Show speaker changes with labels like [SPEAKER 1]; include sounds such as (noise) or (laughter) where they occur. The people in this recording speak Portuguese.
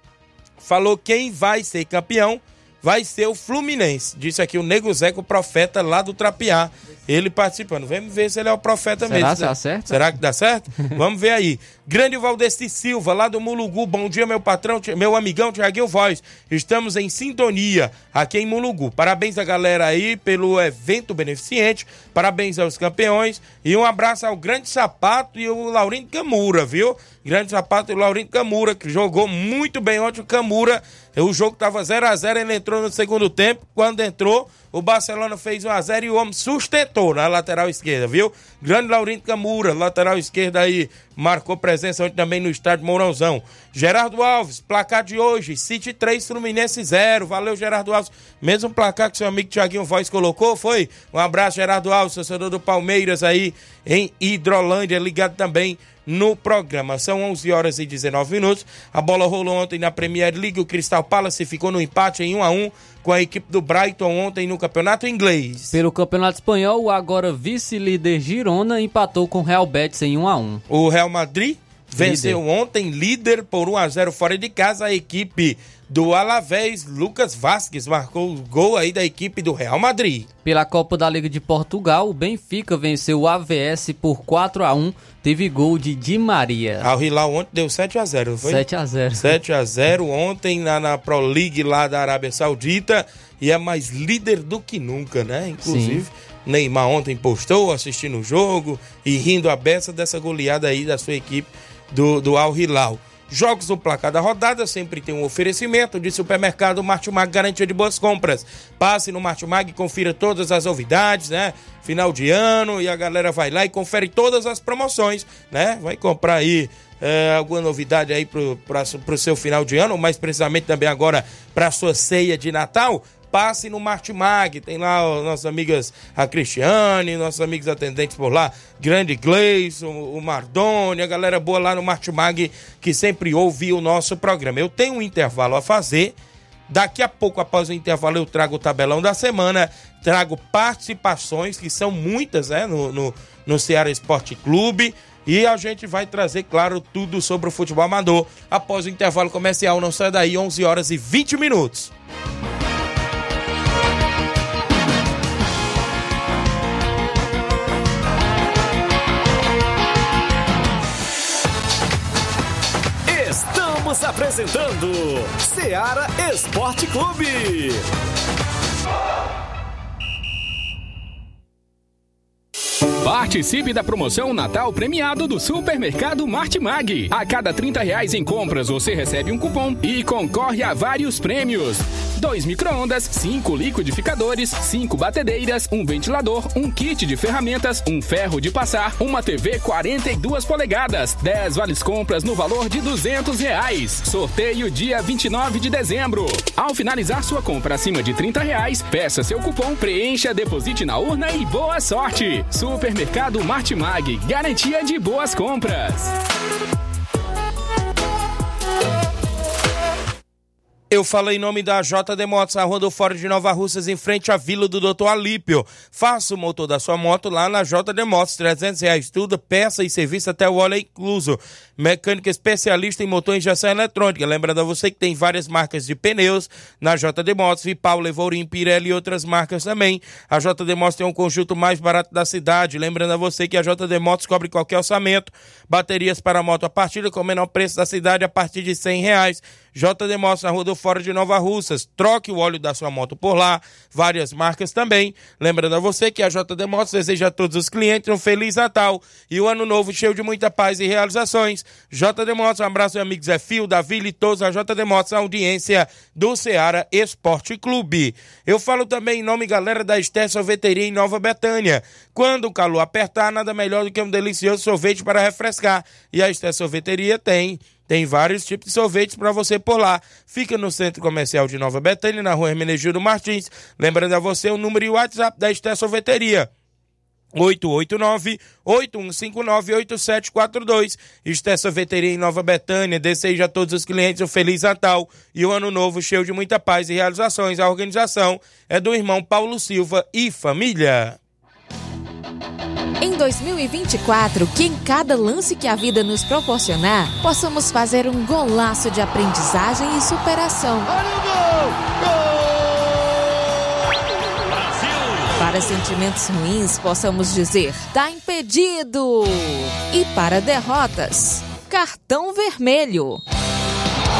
[SPEAKER 1] Falou quem vai ser campeão vai ser o Fluminense. Disse aqui o Nego Zeca, o profeta lá do Trapiá. Ele participando. Vamos ver se ele é o profeta
[SPEAKER 2] Será
[SPEAKER 1] mesmo.
[SPEAKER 2] que dá certo?
[SPEAKER 1] Será que dá certo? (laughs) Vamos ver aí. Grande Valdeci Silva, lá do Mulugu. Bom dia, meu patrão, meu amigão Tiaguinho Voz. Estamos em sintonia aqui em Mulugu. Parabéns a galera aí pelo evento beneficente. Parabéns aos campeões. E um abraço ao Grande Sapato e o Laurindo Camura, viu? Grande Sapato e o Laurindo Camura, que jogou muito bem ontem o Camura. O jogo tava 0 a 0 ele entrou no segundo tempo. Quando entrou, o Barcelona fez 1 a 0 e o homem sustentou na lateral esquerda, viu? Grande Laurindo Camura, lateral esquerda aí, marcou presença ontem também no estádio Mourãozão. Gerardo Alves, placar de hoje, City 3, Fluminense 0. Valeu, Gerardo Alves. Mesmo placar que seu amigo Tiaguinho Voz colocou, foi? Um abraço, Gerardo Alves, torcedor do Palmeiras aí em Hidrolândia, ligado também no programa. São 11 horas e 19 minutos. A bola rolou ontem na Premier League. O Crystal Palace ficou no empate em 1 a 1 com a equipe do Brighton ontem no Campeonato Inglês.
[SPEAKER 2] Pelo Campeonato Espanhol, o agora vice-líder Girona empatou com o Real Betis em 1 a 1.
[SPEAKER 1] O Real Madrid venceu líder. ontem líder por 1 a 0 fora de casa a equipe do Alavés, Lucas Vasquez marcou o gol aí da equipe do Real Madrid.
[SPEAKER 2] Pela Copa da Liga de Portugal, o Benfica venceu o AVS por 4 a 1 teve gol de Di Maria.
[SPEAKER 1] Al Hilal ontem deu 7 a 0 foi?
[SPEAKER 2] 7 a 0
[SPEAKER 1] 7 a 0 ontem na, na Pro League lá da Arábia Saudita e é mais líder do que nunca, né? Inclusive, Sim. Neymar ontem postou assistindo o jogo e rindo a beça dessa goleada aí da sua equipe do, do Al Hilal. Jogos do placar da rodada sempre tem um oferecimento de supermercado Martimag garantia de boas compras. Passe no Martimag e confira todas as novidades, né? Final de ano e a galera vai lá e confere todas as promoções, né? Vai comprar aí é, alguma novidade aí pra, pro seu final de ano, mais precisamente também agora para sua ceia de Natal passe no Martimag. Tem lá nossas amigas, a Cristiane, nossos amigos atendentes por lá, Grande Gleison, o Mardoni, a galera boa lá no Martimag que sempre ouve o nosso programa. Eu tenho um intervalo a fazer. Daqui a pouco, após o intervalo, eu trago o tabelão da semana, trago participações, que são muitas, né, no, no, no Ceará Esporte Clube. E a gente vai trazer, claro, tudo sobre o futebol amador após o intervalo comercial. Não sai daí, 11 horas e 20 minutos.
[SPEAKER 3] Apresentando Seara Esporte Clube.
[SPEAKER 4] Participe da promoção Natal premiado do Supermercado Martimag. A cada 30 reais em compras, você recebe um cupom e concorre a vários prêmios. Dois micro-ondas, cinco liquidificadores, cinco batedeiras, um ventilador, um kit de ferramentas, um ferro de passar, uma TV 42 polegadas, 10 vales compras no valor de 200 reais. Sorteio dia 29 de dezembro. Ao finalizar sua compra acima de 30 reais, peça seu cupom, preencha, deposite na urna e boa sorte. Supermercado Martimag, garantia de boas compras.
[SPEAKER 1] Eu falei em nome da JD Motos, a Rua do Fora de Nova Russas, em frente à Vila do Doutor Alípio. Faça o motor da sua moto lá na JD Motos, 300 reais tudo, peça e serviço até o óleo incluso. Mecânica especialista em motor e injeção eletrônica. Lembrando a você que tem várias marcas de pneus na JD Motos, Vipau, Levorim, Pirelli e outras marcas também. A JD Motos tem um conjunto mais barato da cidade. Lembrando a você que a JD Motos cobre qualquer orçamento. Baterias para moto a partir com o menor preço da cidade a partir de 100 reais. JD Motos na Rua do Fora de Nova Russas. Troque o óleo da sua moto por lá. Várias marcas também. Lembrando a você que a JD Motos deseja a todos os clientes um Feliz Natal e um Ano Novo cheio de muita paz e realizações. JD Motos, um abraço, meu amigo Zé Fio, Davi e todos a JD Motos, a audiência do Ceará Esporte Clube. Eu falo também em nome, galera, da Esté Sorveteria em Nova Betânia. Quando o calor apertar, nada melhor do que um delicioso sorvete para refrescar. E a Esté Sorveteria tem tem vários tipos de sorvetes para você por lá. Fica no Centro Comercial de Nova Betânia, na rua Hermenegildo Martins. Lembrando a você o número e o WhatsApp da Esté Sorveteria. 889-8159-8742. Esté Sorveteria em Nova Betânia. Deseja a todos os clientes um Feliz Natal e um Ano Novo cheio de muita paz e realizações. A organização é do irmão Paulo Silva e família.
[SPEAKER 5] Em 2024, que em cada lance que a vida nos proporcionar, possamos fazer um golaço de aprendizagem e superação.
[SPEAKER 3] Olha o gol! Gol! Brasil!
[SPEAKER 5] Para sentimentos ruins, possamos dizer: tá impedido. E para derrotas, cartão vermelho.